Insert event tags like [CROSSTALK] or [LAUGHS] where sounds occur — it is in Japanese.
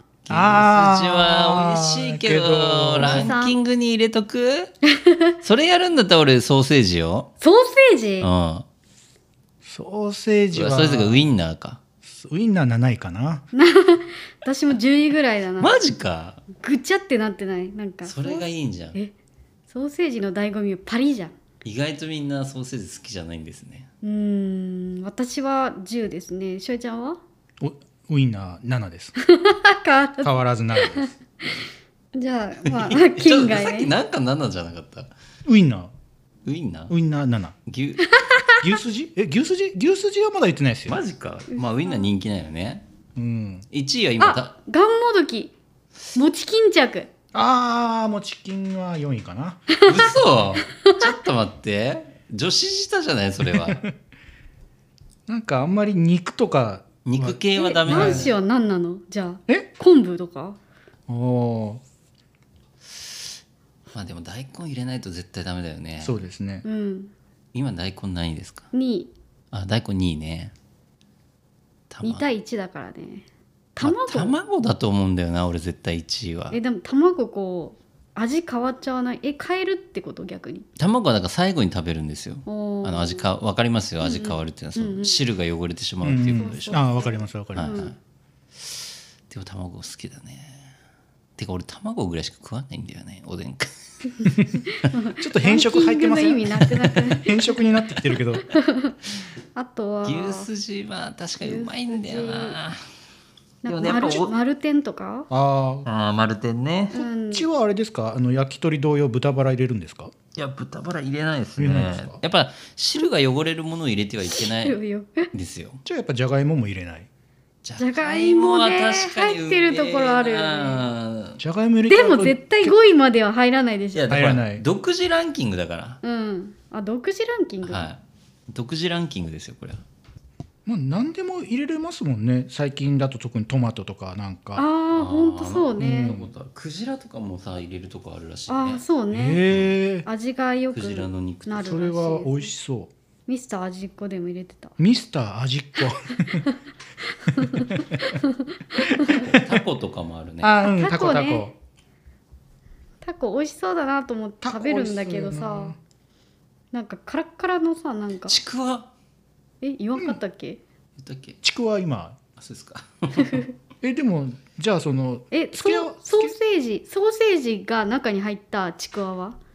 すじあーは美味しいけどけどランキングに入れとくそれやるんだったら俺ソーセージよ。ソーセージうん。ソソーセージはーセージがウインナーか。ウインナー7位かな私も10位ぐらいだな、マジか。ぐちゃってなってないなんかそれがいいんじゃん。えソーセージの醍醐味はパリじゃん意外とみんなソーセージ好きじゃないんですね。うーん私は10ですねしょいちゃんはおウインナー7ですか変わらず7です [LAUGHS] じゃあまあ金ちょっとさっ外きねなんか7じゃなかった。ウインナウインナーーウインナー7牛。牛すじえ牛すじ牛すじはまだ言ってないですよマジか。まあウインナー人気ないよね。うん1位は今たあガンモドキ餅巾着あーもうチキンは4位かな嘘ちょっと待って女子舌じゃないそれはなんかあんまり肉とか肉系はダメな男の子は何なのじゃあえ昆布とかおおまあでも大根入れないと絶対ダメだよねそうですねうん今大根何位ですかにあ大根2位ね玉2対1だからねまあ卵、卵だと思うんだよな俺絶対1位はえでも卵こう味変わっちゃわないえ変えるってこと逆に卵はだから最後に食べるんですよおーあの味か分かりますよ味変わるっていうのはその汁が汚れてしまうっていうことでしょ、ああわかりますわかりはいまはいす、でも卵好きだねてか俺卵ぐらいしか食わないんだよねおでんかちょっと変色入ってまラすンキングの意よ味なくな [LAUGHS] くない変色になってきてるけどあとは牛すじは確かにうまいんだよななんかでもねやっ丸ぱ丸天とかああああ丸天ねこっちはあれですかあの焼き鳥同様豚バラ入れるんですかいや豚バラ入れないです入れないですかやっぱ汁が汚れるものを入れてはいけないよんよで [LAUGHS] すよじゃあやっぱじゃがいもも入れないじゃがいもね入ってるところあるよねねじゃがいも入れでちゃうとも絶対5位までは入らないでいしやょだ入かららない独自ランキングだかうんあ独自ランキング、らはい独自ランキングですよこれはまあ何でも入れれますもんね最近だと特にトマトとかなんあかーほんとそうそねう、いうことはクジラとかもさ入れるとこあるらしいあねーそうねへえ味がよくクジラの肉となるらしいそれは美味しそミスター味っ子でも入れてたうミスター味っ子タコとかもあるねあーうんタタココねタコタコ美味しそうだなと思ってタコ食べるんだけど美味しそうさやななんかカラッカラのさなんかちくわえ言わんかったっけ、言ったっけちくわ今あそうで [LAUGHS] すかえでもじゃあそのえつそけうソーセージソーセージが中に入ったちくわは